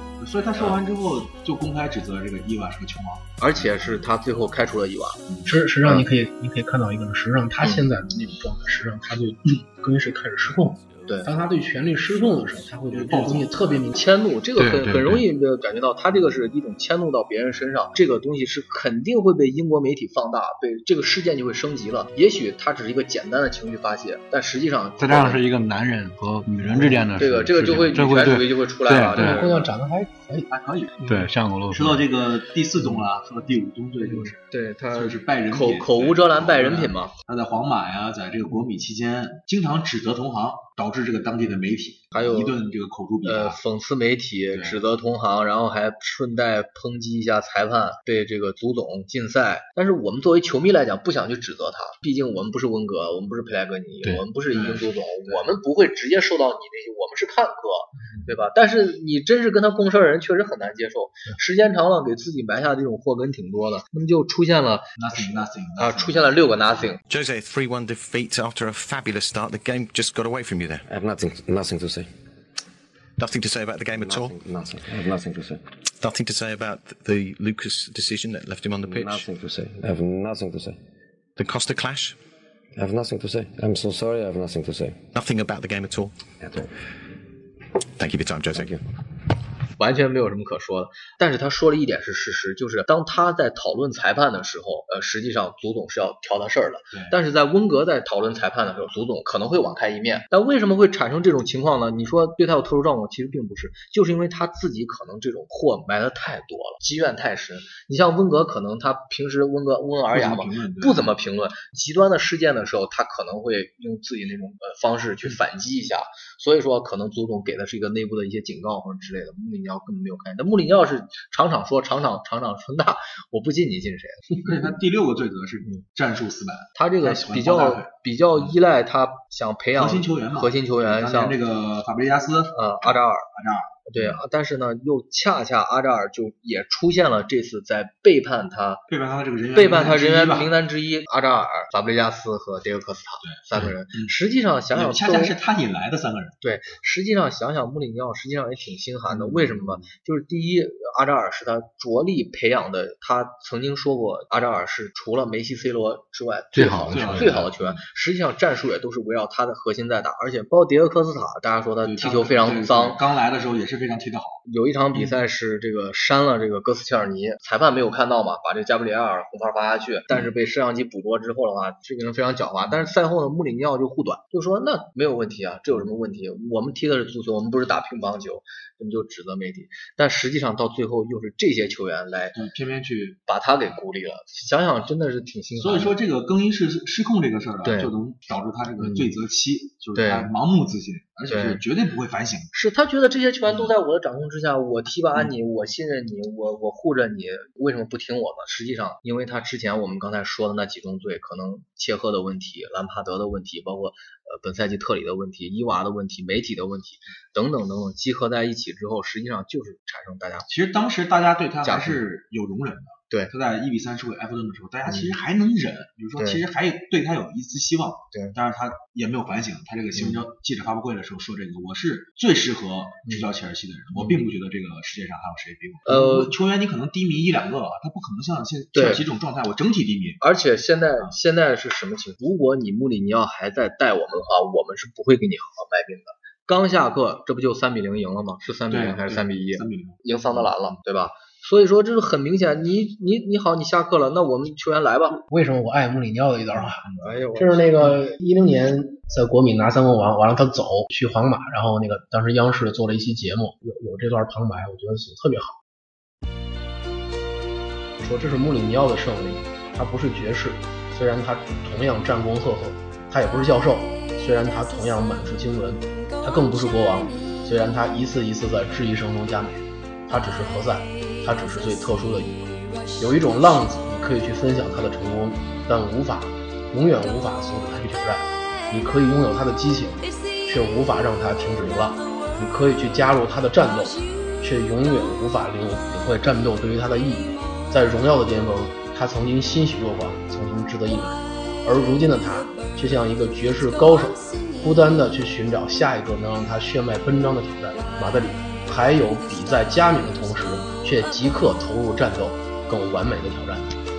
所以他说完之后就公开指责这个伊万是个球王。而且是他最后开除了伊娃。实实际上你可以、你可以看到一个人，实际上他现在的那种状态，实际上他就更衣室开始失控。对当他对权力失控的时候，他会对这个东西特别敏感。迁怒，这个对很对很容易地感觉到，他这个是一种迁怒到别人身上，这个东西是肯定会被英国媒体放大，被这个事件就会升级了。也许它只是一个简单的情绪发泄，但实际上再加上是一个男人和女人之间的这个这个就会这女会权主义对就会出来了。对这这个个姑娘长得还可以，还可以。哦对，像俄罗斯说到这个第四宗了，说到第五宗罪就是嗯对他就是拜人口品口无遮拦拜人品嘛，他在皇马呀，在这个国米期间，经常指责同行，导致这个当地的媒体还有一顿这个口诛笔呃，嗯伐。讽刺媒体，对指责同行，然后还顺带抨击一下裁判，对这个足总禁赛。但是我们作为球迷来讲，不想去指责他，毕竟我们不是温格，我们不是佩莱格尼，对我们不是英足总，我们不会直接受到你那些，我们是判客，嗯对吧？但是你真是跟他共事的人，确实很难接受。嗯时间长了，给自己埋下这种祸根挺多的，那么就出现了 nothing nothing 嗯啊，出现了六个 nothing。 Jose, 3 1 defeat after a fabulous start. The game just got away from you there. I have nothing, nothing to say. Nothing to say about the game at all? Nothing, nothing. I have nothing to say. Nothing to say about th- the Lucas decision that left him on the pitch? Nothing to say. I have nothing to say. The Costa clash? I have nothing to say. I'm so sorry. I have nothing to say Nothing about the game at all? at all. Thank you for your time, Jose. Thank you. 完全没有什么可说的。但是他说了一点是事实，就是当他在讨论裁判的时候，呃，实际上足总是要挑他事儿的对。但是在温格在讨论裁判的时候，足总可能会网开一面。但为什么会产生这种情况呢？你说对他有特殊照顾，其实并不是，就是因为他自己可能这种祸埋的太多了，积怨太深。你像温格，可能他平时温格温文尔雅嘛，嗯不怎么评论极端的事件的时候，他可能会用自己那种呃方式嗯去反击一下。所以说，可能足总给的是一个内部的一些警告或者之类的。穆里尼奥根本没有看见，但穆里尼奥是场场说，场场场场说，那我不进你进谁？而且他第六个罪责是嗯战术死板，他这个太喜欢比抱大腿较比较依赖他想培养核心球员嘛核心球员当像年这个嗯法布雷加斯，呃阿扎尔，阿扎尔对，啊但是呢，又恰恰阿扎尔就也出现了这次在背叛他背叛他的这个嗯人员背叛他人员名名单单之一阿扎尔、法布雷加斯和迭戈科斯塔三个人。嗯实际上之想一吧，想恰都恰是他引来的三个人，对，实际上想想穆里尼奥实际上也挺心寒的。嗯为什么呢？就是第一，阿扎尔是他着力培养的，他曾经说过，阿扎尔是除了梅西、C 罗之外最好好的的球球员员嗯最好的球员。实际上战术也都是围绕他的核心在打，而且包括迭戈科斯塔，大家说他对呃踢球非常脏对，刚来的时候也是非常踢得好，有一嗯场比赛是这个扇了这个戈斯切尔尼，裁判没有看到嘛，把这加布里埃尔红牌罚下去，但嗯是被摄像机捕捉之后的话，这个人非常狡猾。但是赛后呢，穆里尼奥就护短，就说那没有问题啊，这有什么问题？我们踢的是足球，我们不是打乒乓球，我们就指责媒体。但实际上到最后又是这些球员来对，呃偏偏去把他给孤立了，想想真的是挺心寒所的。以说这个更衣室失控这个事儿啊，对嗯就能导致他这个罪责期，就是对他盲目自信，而且对是绝对不会反省。是他觉得这些球员都在我的掌控之下，我提拔你，我信任你，我我护着你，为什么不听我呢？实际上，因为他之前我们刚才说的那几宗罪，可能切赫的问题、兰帕德的问题，包括呃本赛季特里的问题、伊娃的问题、媒体的问题等等等等，集合在一起之后，实际上就是产生大家其实当时大家对他假还是有容忍的。对嗯他在一比三输给埃弗顿的时候，大家其实还能忍，比如说对其实还对他有一丝希望。对嗯但是他也没有反省。他这个新闻记者发布会的时候说这个，我是最适合执教切尔西的人，我并不觉得这个世界上还有谁比我。嗯呃球员你可能低迷一两个，啊他不可能像现对切尔西这种状态，我整体低迷。而且现在现在是什么情况？如果你穆里尼奥还在带我们的话，我们是不会给你好好卖命的。刚下课，这不就三比零赢了吗？是三比零还是三比一？啊三比零。赢桑德兰了，对吧？所以说这是很明显，你你你好，你下课了，那我们球员来吧。啊为什么我爱穆里尼奥的一段话？哎呦，这是那个一零年在国米拿三冠王，完了他走去皇马，然后那个当时央视做了一期节目，有有这段旁白，我觉得写得特别好。说这是穆里尼奥的胜利，他不是爵士，虽然他同样战功赫赫；他也不是教授，虽然他同样满腹经纶；他更不是国王，虽然他一次一次在质疑声中加冕。他只是何塞，他只是最特殊的雨。有一种浪子，你可以去分享他的成功，但无法，永远无法阻止他去挑战。你可以拥有他的激情，却无法让他停止流浪。你可以去加入他的战斗，却永远无法领领会战斗对于他的意义。在荣耀的巅峰，他曾经欣喜若狂，曾经志得意满，而如今的他却像一个绝世高手，孤单的去寻找下一个能让他血脉奔张的挑战。马德里还有比在加冕的同时，却即刻投入战斗更完美的挑战。